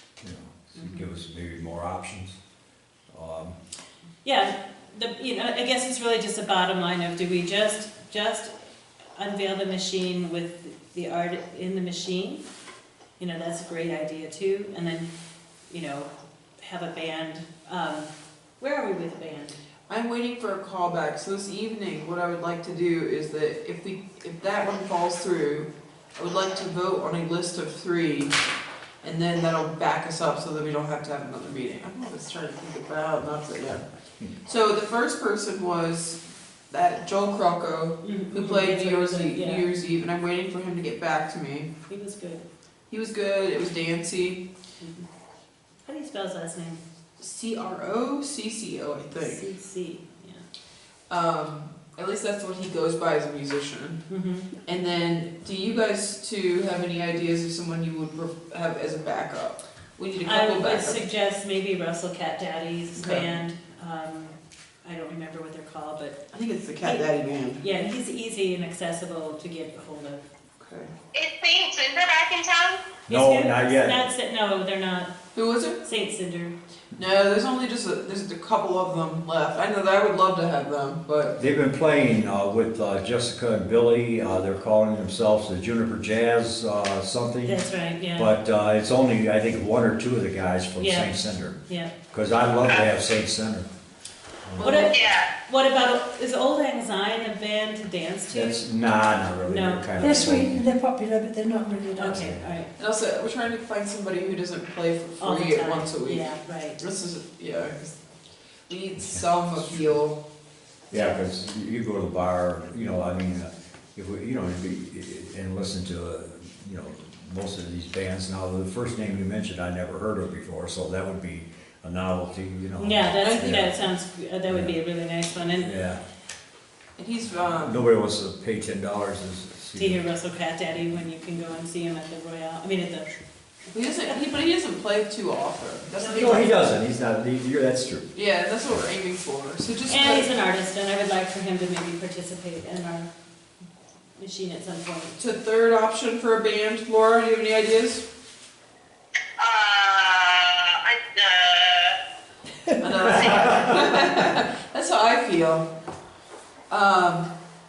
you know, so give us maybe more options. Um, Yeah, the, you know, I guess it's really just a bottom line of, do we just, just unveil the machine with the art in the machine? You know, that's a great idea too, and then, you know, have a band, um, where are we with band? I'm waiting for a callback, so this evening, what I would like to do is that if we, if that one falls through, I would like to vote on a list of three, and then that'll back us up so that we don't have to have another meeting. I'm always trying to think about, not that, yeah. So the first person was that Joel Crocco, Mm-hmm. who played New Year's Eve, New Yeah, Year's Eve, and I'm waiting for him to get back to me. he was good. Mm-hmm. He was good, it was dancey, How do you spell his last name? C R O C C O, I think. C C, yeah. Um, at least that's what he goes by as a musician. Mm-hmm. And then, do you guys two have any ideas of someone you would pref- have as a backup? We need a I couple would backups. suggest maybe Russell Cat Daddy's Okay. band, um, I don't remember what they're called, but I think it's the Cat Daddy Band. Yeah, he's easy and accessible to get a hold of. Okay. Is St. Cinder back in town? No, He's good. not yet. Not Cin- no, they're not. Who was it? Saint Cinder. No, there's only just a, there's a couple of them left. I know that I would love to have them, but They've been playing, uh, with, uh, Jessica and Billy, uh, they're calling themselves the Juniper Jazz, uh, something. That's right, yeah, But, uh, it's only, I think, one or two of the guys from Yeah. St. Cinder, yeah. cause I'd love to have St. Cinder. What, a- Yeah. what about, is Old Anxiety a band to dance to? That's, nah, not really, No. they're kind of. They're sweet, they're popular, but they're not really nice. Okay, all right. and also we're trying to find somebody who doesn't play for All the free time. once a week. Yeah, right. This is yeah. 'cause We need some appeal. Yeah, because you go to the bar, you know, I mean, uh, if we, you know, if we- and listen to, uh, you know, most of these bands. Now, the first name you mentioned, I never heard of before, so that would be a novelty, you know. Yeah, that's, Yeah. that sounds, uh, that would be a really nice one, and Yeah, And he's um, nobody wants to pay ten dollars to s- to see. hear Russell Cat Daddy when you can go and see him at the Royale, I mean, at the, he doesn't he, but he doesn't play too often. That's the thing. No, he doesn't, he's not, he- you're, that's true. Yeah, that's what we're aiming for. So just and he's an artist, and I would like for him to maybe participate in our machine at some point. to third option for a band. Laura, do you have any ideas? Uh, I, uh, That's how I feel. Um,